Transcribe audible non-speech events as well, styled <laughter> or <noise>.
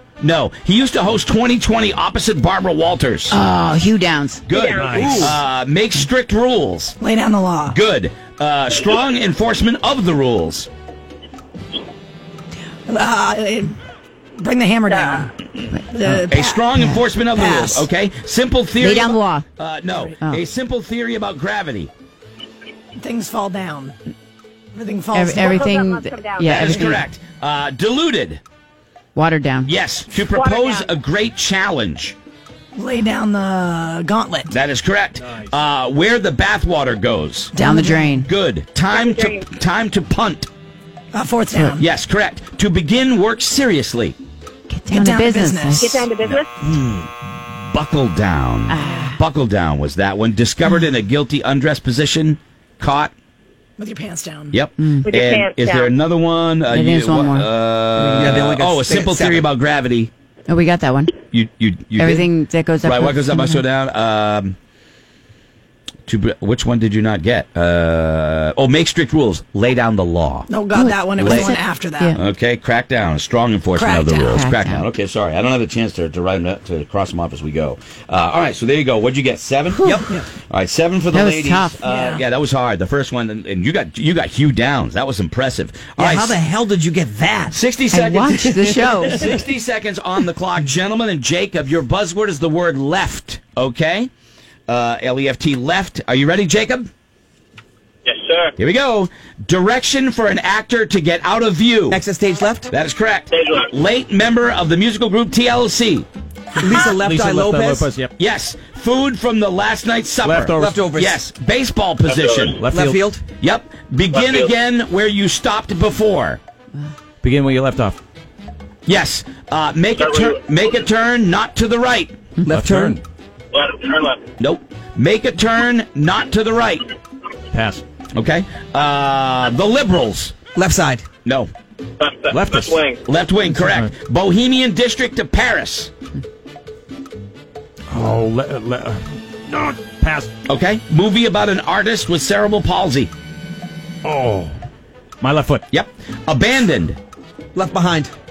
No. He used to host 2020 opposite Barbara Walters. Oh, Hugh Downs. Good. Yeah. Nice. Uh, make strict rules. Lay down the law. Good. Uh, strong enforcement of the rules. Uh, eh, bring the hammer down. Uh, A strong enforcement of the Pass. rules. Okay. Simple theory. Lay down the law. Uh, no. Oh. A simple theory about gravity. things fall down. Everything falls Ev- down. everything. must come down. Yeah, That is everything. correct. Uh, diluted. Watered down. Yes. To propose down. a great challenge. Lay down the gauntlet. That is correct. Uh, where the bathwater goes. Down the drain. Good. Time to Down the drain. time to punt. Uh, fourth down. Yes, correct. To begin work seriously. Get down, down to to business. business. Get down to business. Buckle down. Buckle down was that one. Discovered in a guilty undressed position. Caught. With your pants down. Yep. With your and pants is down. there another one? Uh, There is Mm. one more. Uh, Yeah, they only got oh, a six- simple seven. theory about gravity. Oh, we got that one. You, you, you Everything did- that goes up Right, what must goes up come must go down. Um, to br- which one did you not get? Uh, oh, make strict rules. Lay down the law. No, God, that one. It was Lay- the one after that. Yeah. Okay, crack down. Strong enforcement Crack of the down. rules. Crack Crack down. down. Okay, sorry, I don't have a chance to to write 'em up- to cross them off as we go. Uh, all right, so there you go. What'd you get? Seven. Yep. All right, seven for the That was ladies. tough. Uh, yeah. Yeah. that was hard. The first one, and, and you got you got Hugh Downs. That was impressive. All Yeah, right, how the hell did you get that? sixty I seconds. <laughs> watched the show. 60 seconds on the clock, gentlemen and Jacob. Your buzzword is the word left, okay? Uh, L E F T, left. Are you ready, Jacob? Yes, sir. Here we go. Direction for an actor to get out of view. Exit stage left. That is correct. Stage left. Late member of the musical group TLC. Lisa left Lisa eye Lopez. Lopez. Lopez. Yep. Yes. Food from the last night's supper. Leftovers. Leftovers. Yes. Baseball position. Left, Left field. field. Yep. Begin Left field. again where you stopped before. Begin where you left off. Yes. Uh, make a Start where turn. you- Make a turn, not to the right. Left, turn. Left. Turn left. Nope. Make a turn, not to the right. Pass. Okay. Uh, the Liberals. Left side. No. Left. Left, Leftist. left wing. Left wing, correct. Bohemian District of Paris. Oh, le- le- no. Pass. Okay. Movie about an artist with cerebral palsy. Oh, my left foot. Yep. Abandoned. Left behind.